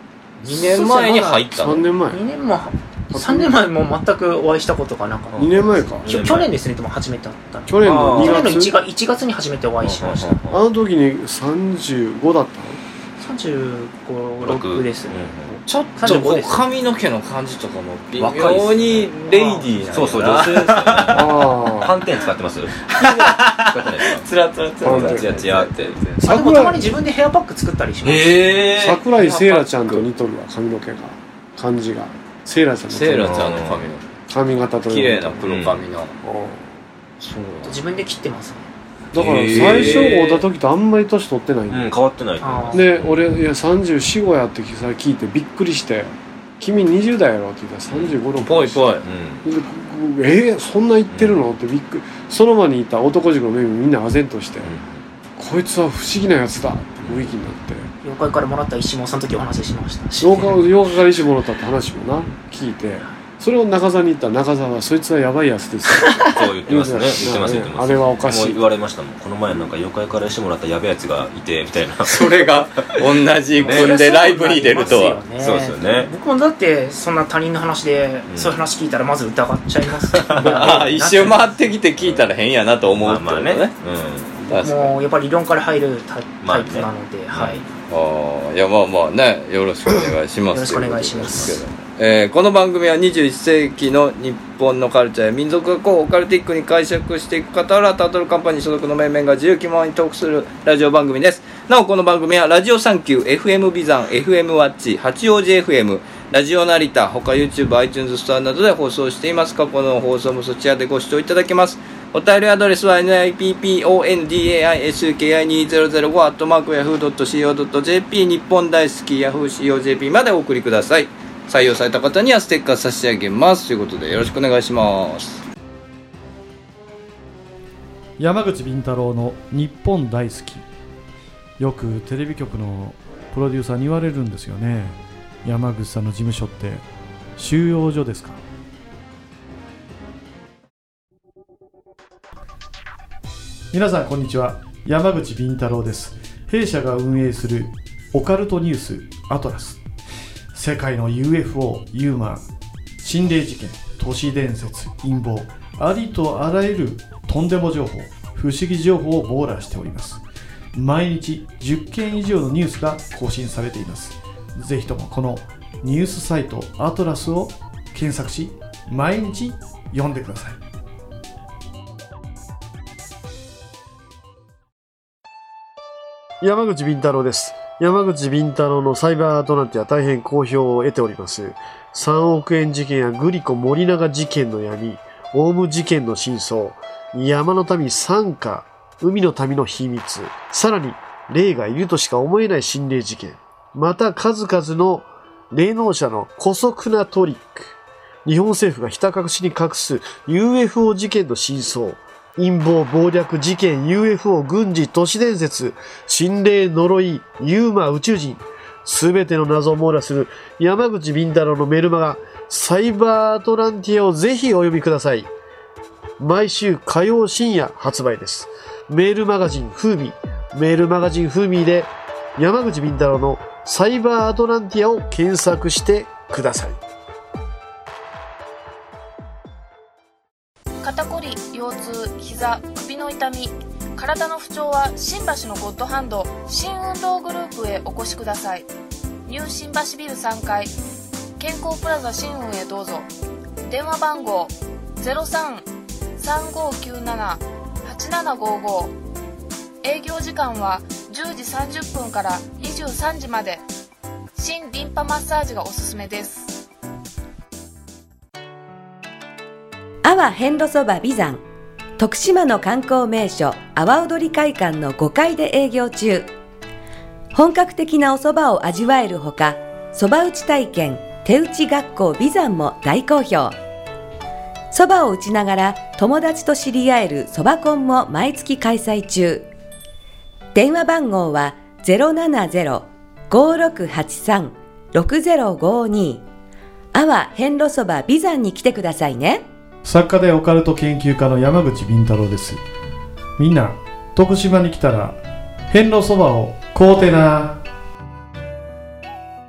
2年前に入った3の年前あ2年も3年前も全くお会いしたことがなかったうん2年前かうんきょ去年ですねでも初めて会ったの去年あのー去年の2 1月が1月に初めてお会いしましたあの時に35だったの356ですねちょっとこう髪の毛の感じとかも微若いっす妙ねにレイディーなんやなそうそう女性ですよねあ斑点使ってま す使ってないですかつらつらつらツヤツヤってあでもたまに自分でヘアパック作ったりします、えあー、桜井聖羅ちゃんと似とるわ髪の毛が感じが聖羅ちゃんのセイ髪ラちゃんの髪の髪髪型という綺麗だな黒髪の、そう自分で切ってますねだから最初会うた時とあんまり年取ってないんだようん、変わってない。あーで俺いや345やってさ聞いてびっくりして「君20代やろ」って言ったら3 5六ぽいぽいうん。で「えー、そんな言ってるの?」ってびっくりその場にいた男塾のメンバーみんな唖然として「こいつは不思議なやつだ」って雰囲気になって妖怪からもらった石毛さんの時お話ししましたし8日8日から 石もらったって話もな聞いてそれを中澤に言ったら中澤は「そいつはやばいやつですよ」そう言ってますね。言ってます、言ってまあす。れもはおかしうい言われましたもん。この前なんか妖怪からしてもらったやべえやつがいて、みたいな。それが同じ組んでライブに出るとは、ねそうですよね。僕もだってそんな他人の話で、うんそういう話聞いたらまず疑っちゃいますああ一周も回ってきて聞いたら変やなと思うまっあてまこあとね。ね,、 うん。確かにもうやっぱり理論から入るタイまあタねイプなので、はいああいやまあまあねよろしくお願いしますよろしくお願いしまといすうことですけどえーこの番組は21世紀の日本のカルチャーや民族学をオカルティックに解釈していく方らタートルカンパニー所属の面々が自由気ままにトークするラジオ番組ですなおこの番組はラジオサンキュー FM ビザン FM ワッチ八王子 FM ラジオ成田他 YouTube、iTunes ストアなどで放送しています過去の放送もそちらでご視聴いただけますお便りアドレスは nippondisuki2005-yahoo.co.jp 日本大好き yahoo.co.jp までお送りください採用された方にはステッカー差し上げますということでよろしくお願いします山口敏太郎の日本大好きよくテレビ局のプロデューサーに言われるんですよね山口さんの事務所って収容所ですか皆さんこんにちは山口敏太郎です弊社が運営するオカルトニュースアトラス世界の UFO ユーマン心霊事件都市伝説陰謀ありとあらゆるとんでも情報不思議情報を網羅しております毎日10件以上のニュースが更新されていますぜひともこのニュースサイトアトラスを検索し毎日読んでください山口敏太郎です。山口敏太郎のサイバーアトランティア大変好評を得ております。3億円事件やグリコ森永事件の闇、オウム事件の真相、山の民参加、海の民の秘密、さらに霊がいるとしか思えない心霊事件、また数々の霊能者の古速なトリック、日本政府がひた隠しに隠す UFO 事件の真相、陰謀、暴略、事件、UFO、軍事、都市伝説、心霊、呪い、ユーマ、宇宙人、すべての謎を網羅する山口敏太郎のメルマガ、サイバーアトランティアをぜひお読みください。毎週火曜深夜発売です。メールマガジンフーミー、メールマガジンフーミーで山口敏太郎のサイバーアトランティアを検索してください。肩こり腰痛膝首の痛み体の不調は新橋のゴッドハンド新運動グループへお越しくださいニュー新橋ビル3階健康プラザ新運へどうぞ電話番号0335978755営業時間は10時30分から23時まで新リンパマッサージがおすすめです阿波遍路そば美山徳島の観光名所阿波踊り会館の5階で営業中本格的なお蕎麦を味わえるほか蕎麦打ち体験手打ち学校美山も大好評蕎麦を打ちながら友達と知り合える蕎麦コンも毎月開催中電話番号は070-5683-6052阿波遍路そば美山に来てくださいね作家でオカルト研究家の山口敏太郎ですみんな徳島に来たら遍路そばを買うてな